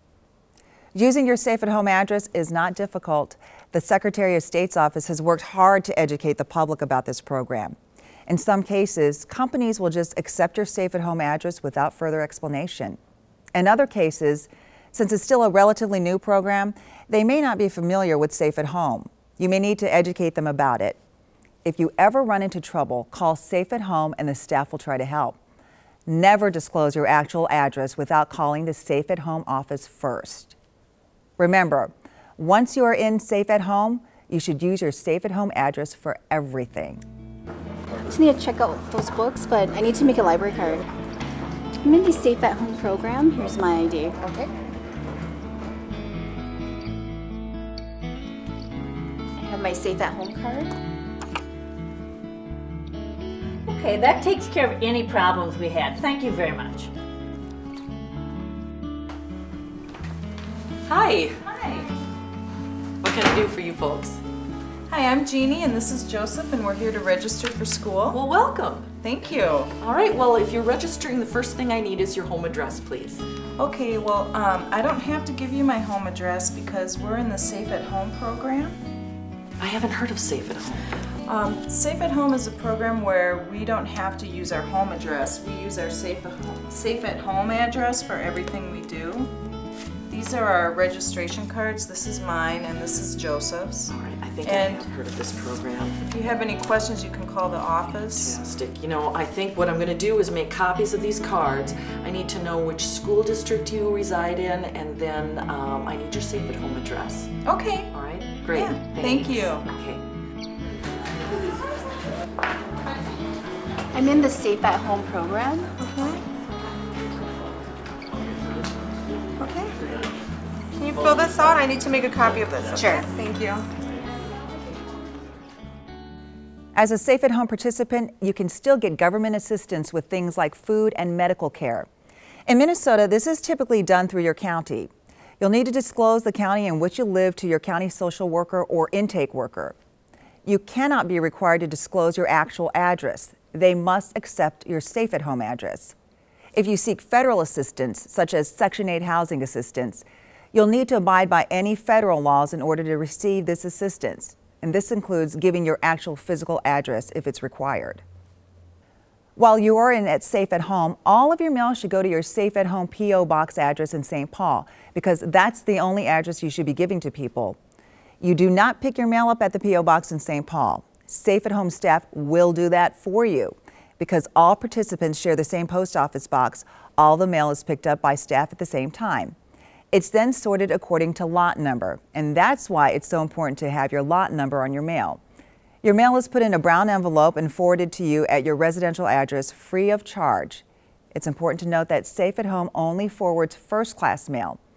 Using your Safe at Home address is not difficult. The Secretary of State's office has worked hard to educate the public about this program. In some cases, companies will just accept your safe at home address without further explanation. In other cases, since it's still a relatively new program, they may not be familiar with Safe at Home. You may need to educate them about it. If you ever run into trouble, call Safe at Home and the staff will try to help. Never disclose your actual address without calling the Safe at Home office first. Remember, once you are in Safe at Home, you should use your Safe at Home address for everything I just need to check out those books, but I need to make a library card. I'm in the Safe at Home program. Here's my ID. Okay. I have my Safe at Home card. Okay, that takes care of any problems we had. Thank you very much. Hi. Hi. What can I do for you folks? Hi, I'm Jeannie and this is Joseph and we're here to register for school. Well, welcome. Thank you. All right, well, if you're registering, the first thing I need is your home address, please. Okay, well, um, I don't have to give you my home address because we're in the Safe at Home program. I haven't heard of Safe at Home. Um, Safe at Home is a program where we don't have to use our home address. We use our Safe at Home, Safe at Home address for everything we do. These are our registration cards. This is mine and this is Joseph's. All right, I think And- I have heard of this program. If you have any questions, you can call the office. Fantastic. You know, I think what I'm going to do is make copies of these cards. I need to know which school district you reside in, and then um, I need your safe at home address. Okay. All right? Great. Yeah, thank you. Okay. I'm in the Safe at Home program. Okay. Okay. You fill this out? I need to make a copy of this. Sure. Okay? Thank you. As a Safe at Home participant, you can still get government assistance with things like food and medical care. In Minnesota, this is typically done through your county. You'll need to disclose the county in which you live to your county social worker or intake worker. You cannot be required to disclose your actual address. They must accept your Safe at Home address. If you seek federal assistance, such as Section 8 housing assistance, you'll need to abide by any federal laws in order to receive this assistance, and this includes giving your actual physical address if it's required. While you are in at Safe at Home, all of your mail should go to your Safe at Home P.O. Box address in St. Paul because that's the only address you should be giving to people. You do not pick your mail up at the P.O. Box in St. Paul. Safe at Home staff will do that for you. Because all participants share the same post office box, all the mail is picked up by staff at the same time. It's then sorted according to lot number, and that's why it's so important to have your lot number on your mail. Your mail is put in a brown envelope and forwarded to you at your residential address free of charge. It's important to note that Safe at Home only forwards first class mail.